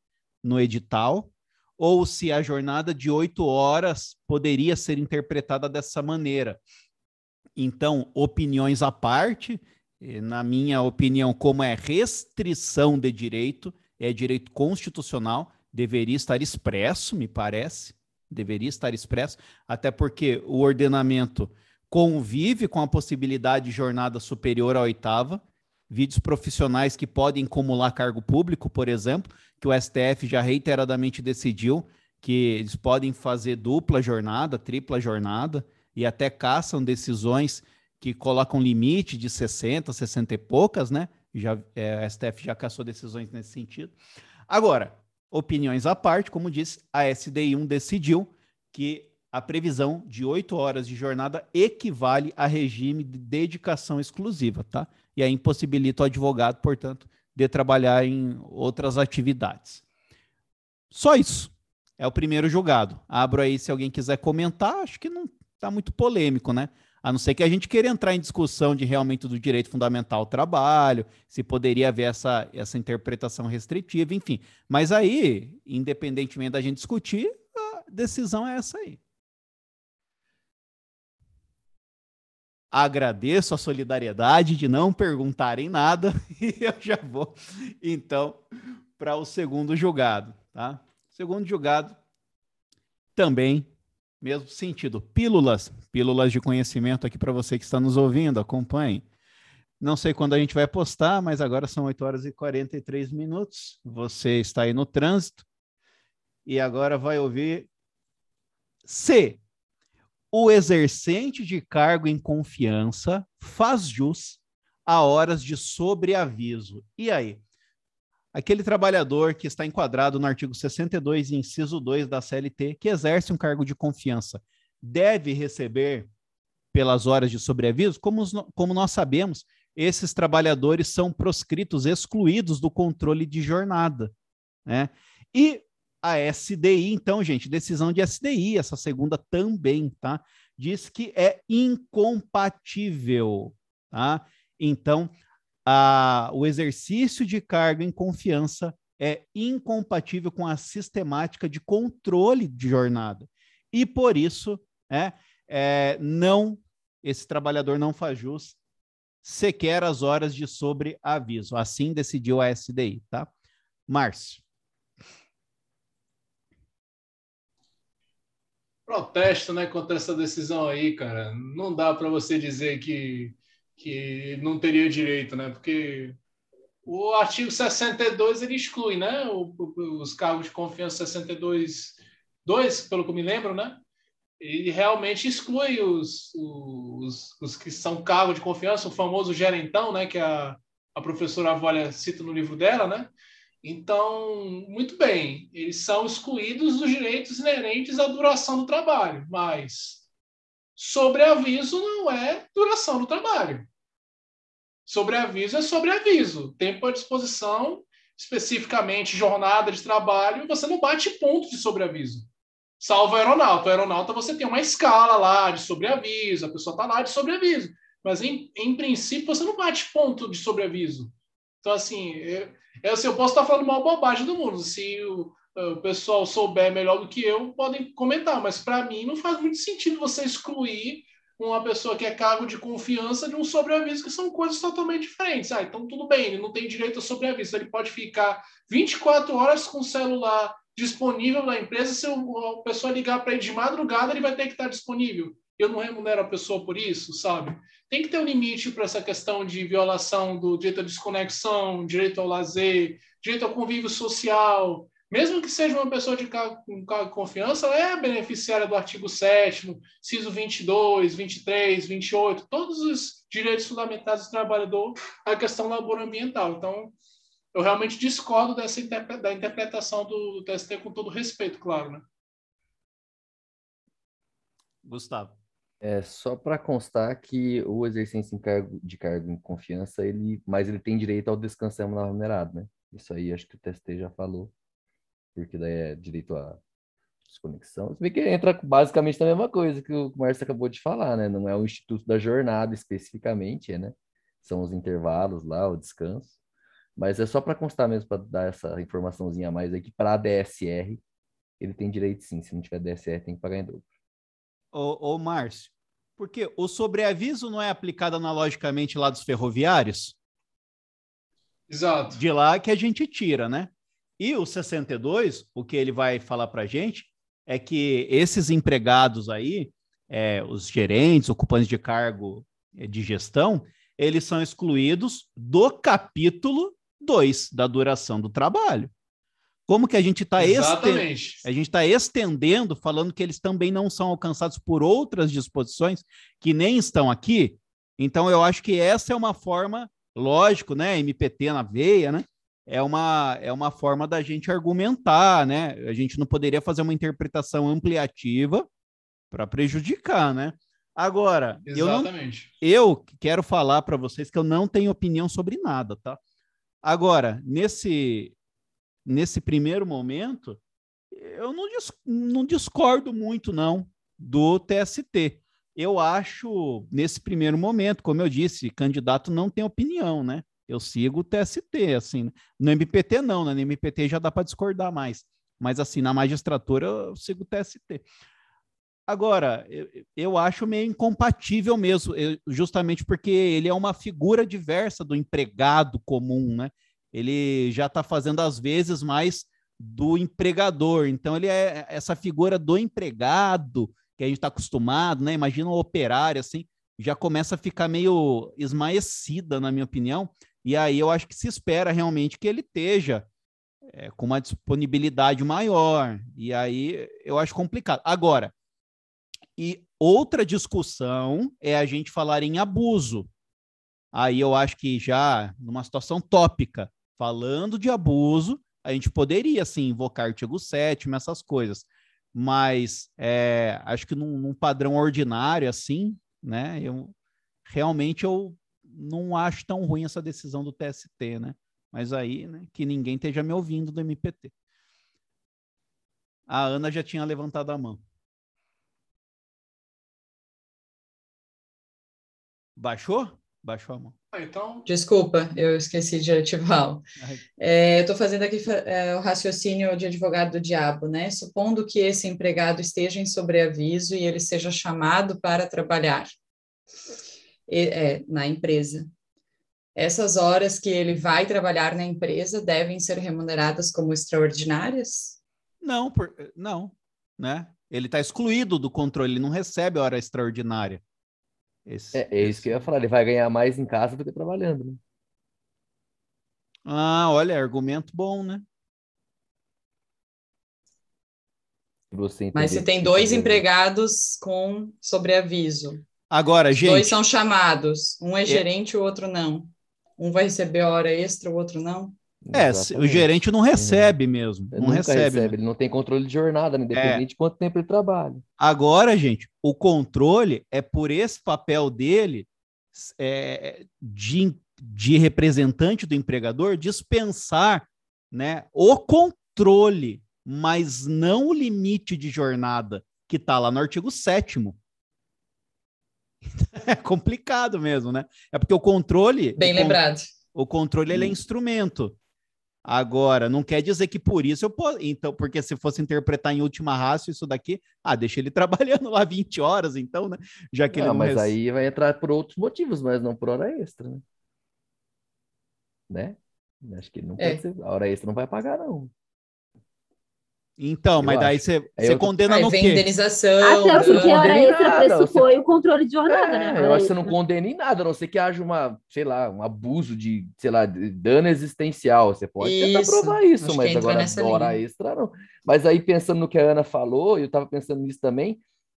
no edital ou se a jornada de oito horas poderia ser interpretada dessa maneira. Então, opiniões à parte, na minha opinião, como é restrição de direito, é direito constitucional, deveria estar expresso, me parece, deveria estar expresso, até porque o ordenamento convive com a possibilidade de jornada superior à oitava, vídeos profissionais que podem acumular cargo público, por exemplo, que o STF já reiteradamente decidiu que eles podem fazer dupla jornada, tripla jornada, e até caçam decisões que colocam limite de 60, 60 e poucas, né? Já, é, a STF já caçou decisões nesse sentido. Agora, Opiniões à parte, como disse, a SDI1 decidiu que a previsão de oito horas de jornada equivale a regime de dedicação exclusiva, tá? E aí impossibilita o advogado, portanto, de trabalhar em outras atividades. Só isso. É o primeiro julgado. Abro aí se alguém quiser comentar, acho que não está muito polêmico, né? A não ser que a gente queira entrar em discussão de realmente do direito fundamental ao trabalho, se poderia haver essa, essa interpretação restritiva, enfim. Mas aí, independentemente da gente discutir, a decisão é essa aí. Agradeço a solidariedade de não perguntarem nada e eu já vou, então, para o segundo julgado, tá? Segundo julgado, também mesmo sentido. Pílulas, pílulas de conhecimento aqui para você que está nos ouvindo, acompanhe. Não sei quando a gente vai postar, mas agora são 8 horas e 43 minutos. Você está aí no trânsito e agora vai ouvir C. O exercente de cargo em confiança faz jus a horas de sobreaviso. E aí? Aquele trabalhador que está enquadrado no artigo 62, inciso 2 da CLT, que exerce um cargo de confiança, deve receber pelas horas de sobreaviso? Como, como nós sabemos, esses trabalhadores são proscritos, excluídos do controle de jornada. Né? E a SDI, então, gente, decisão de SDI, essa segunda também, tá? Diz que é incompatível, tá? Então, a, o exercício de cargo em confiança é incompatível com a sistemática de controle de jornada. E por isso, é, é, não esse trabalhador não faz jus sequer as horas de sobreaviso. Assim decidiu a SDI, tá? Márcio. Protesto, né, contra essa decisão aí, cara. Não dá para você dizer que que não teria direito, né? Porque o artigo 62 ele exclui, né? O, os cargos de confiança 62, 2, pelo que me lembro, né? Ele realmente exclui os, os, os que são cargos de confiança, o famoso gerentão, né? Que a, a professora Avolha cita no livro dela, né? Então, muito bem, eles são excluídos dos direitos inerentes à duração do trabalho, mas sobreaviso não é duração do trabalho. Sobreaviso é sobreaviso. Tempo à disposição, especificamente jornada de trabalho, você não bate ponto de sobreaviso. Salvo aeronauta. A aeronauta você tem uma escala lá de sobreaviso, a pessoa está lá de sobreaviso. Mas, em, em princípio, você não bate ponto de sobreaviso. Então, assim, eu, eu, assim, eu posso estar falando uma bobagem do mundo. Se o, o pessoal souber melhor do que eu, podem comentar. Mas, para mim, não faz muito sentido você excluir uma pessoa que é cargo de confiança de um sobreaviso, que são coisas totalmente diferentes. Ah, então tudo bem, ele não tem direito a sobreaviso. Ele pode ficar 24 horas com o celular disponível na empresa. Se a pessoa ligar para ele de madrugada, ele vai ter que estar disponível. Eu não remunero a pessoa por isso, sabe? tem que ter um limite para essa questão de violação do direito à desconexão, direito ao lazer, direito ao convívio social. Mesmo que seja uma pessoa de confiança, ela é beneficiária do artigo 7 CISO 22, 23, 28, todos os direitos fundamentais do trabalhador, a questão laboral-ambiental. Então, eu realmente discordo dessa da interpretação do TST com todo respeito, claro. Né? Gustavo. É só para constar que o exercência cargo, de cargo em confiança, ele, mas ele tem direito ao descanso remunerado, né? Isso aí acho que o TST já falou, porque daí é direito à desconexão. Se bem que entra basicamente na mesma coisa que o Márcio acabou de falar, né? Não é o Instituto da Jornada especificamente, né? São os intervalos lá, o descanso. Mas é só para constar mesmo, para dar essa informaçãozinha a mais aqui, para a DSR, ele tem direito sim. Se não tiver DSR, tem que pagar em dobro ô, ô Márcio, porque o sobreaviso não é aplicado analogicamente lá dos ferroviários? Exato. De lá que a gente tira, né? E o 62, o que ele vai falar para a gente é que esses empregados aí, é, os gerentes, ocupantes de cargo é, de gestão, eles são excluídos do capítulo 2 da duração do trabalho. Como que a gente está a gente está estendendo, falando que eles também não são alcançados por outras disposições que nem estão aqui. Então eu acho que essa é uma forma, lógico, né? MPT na veia, né? É uma, é uma forma da gente argumentar, né? A gente não poderia fazer uma interpretação ampliativa para prejudicar, né? Agora, Exatamente. eu, não, eu quero falar para vocês que eu não tenho opinião sobre nada, tá? Agora, nesse nesse primeiro momento, eu não, não discordo muito, não, do TST. Eu acho, nesse primeiro momento, como eu disse, candidato não tem opinião, né? Eu sigo o TST, assim. No MPT, não, né? No MPT já dá para discordar mais. Mas, assim, na magistratura, eu sigo o TST. Agora, eu, eu acho meio incompatível mesmo, justamente porque ele é uma figura diversa do empregado comum, né? ele já está fazendo às vezes mais do empregador. Então, ele é essa figura do empregado que a gente está acostumado, né? Imagina um operário assim, já começa a ficar meio esmaecida, na minha opinião. E aí eu acho que se espera realmente que ele esteja é, com uma disponibilidade maior. E aí eu acho complicado. Agora, e outra discussão é a gente falar em abuso. Aí eu acho que já numa situação tópica, falando de abuso, a gente poderia, sim, invocar artigo 7 essas coisas. Mas é, acho que num, num, padrão ordinário, assim, né? Eu realmente eu não acho tão ruim essa decisão do TST, né? Mas aí, né, que ninguém esteja me ouvindo do MPT. A Ana já tinha levantado a mão. Baixou? Baixou a mão. Ah, então... Desculpa, eu esqueci de ativar. É, eu estou fazendo aqui é, o raciocínio de advogado do diabo, né? Supondo que esse empregado esteja em sobreaviso e ele seja chamado para trabalhar e, é, na empresa. Essas horas que ele vai trabalhar na empresa devem ser remuneradas como extraordinárias? Não, por, não, né? Ele está excluído do controle, ele não recebe hora extraordinária. Esse, é, é isso que eu ia falar, ele vai ganhar mais em casa do que trabalhando, né? Ah, olha, argumento bom, né? Você Mas se entender tem dois você- empregados com sobreaviso, Agora, gente, dois são chamados, um é É- gerente e o outro não. Um vai receber hora extra, o outro não. é, se- o Exatamente. gerente não recebe mesmo, Ele não nunca recebe. recebe, né? ele não tem controle de jornada, né? independente de quanto tempo ele trabalha. Agora, gente, o controle é por esse papel dele é, de, de representante do empregador dispensar né, o controle, mas não o limite de jornada, que está lá no artigo 7 É complicado mesmo, né? É porque o controle. Bem o con- lembrado. O controle ele é instrumento. Agora, não quer dizer que por isso eu posso. Então, porque se fosse interpretar em última raça isso daqui, ah, deixa ele trabalhando lá 20 horas, então, né? Já que ele Não, não mas rece- aí vai entrar por outros motivos, mas não por hora extra, né? Né? Acho que não É. pode ser. A hora extra não vai pagar, não. Então, Eu mas daí acho. você condena Aí no vem quê? indenização. Até porque a hora extra pressupõe o controle de jornada, né? É, Hora eu acho que você não condena em nada, a não ser que haja uma, sei lá, um abuso de, sei lá, de dano existencial. Você pode tentar Isso, provar isso, acho mas agora hora linha. extra não. Mas aí pensando no que a Ana falou, eu estava pensando nisso também,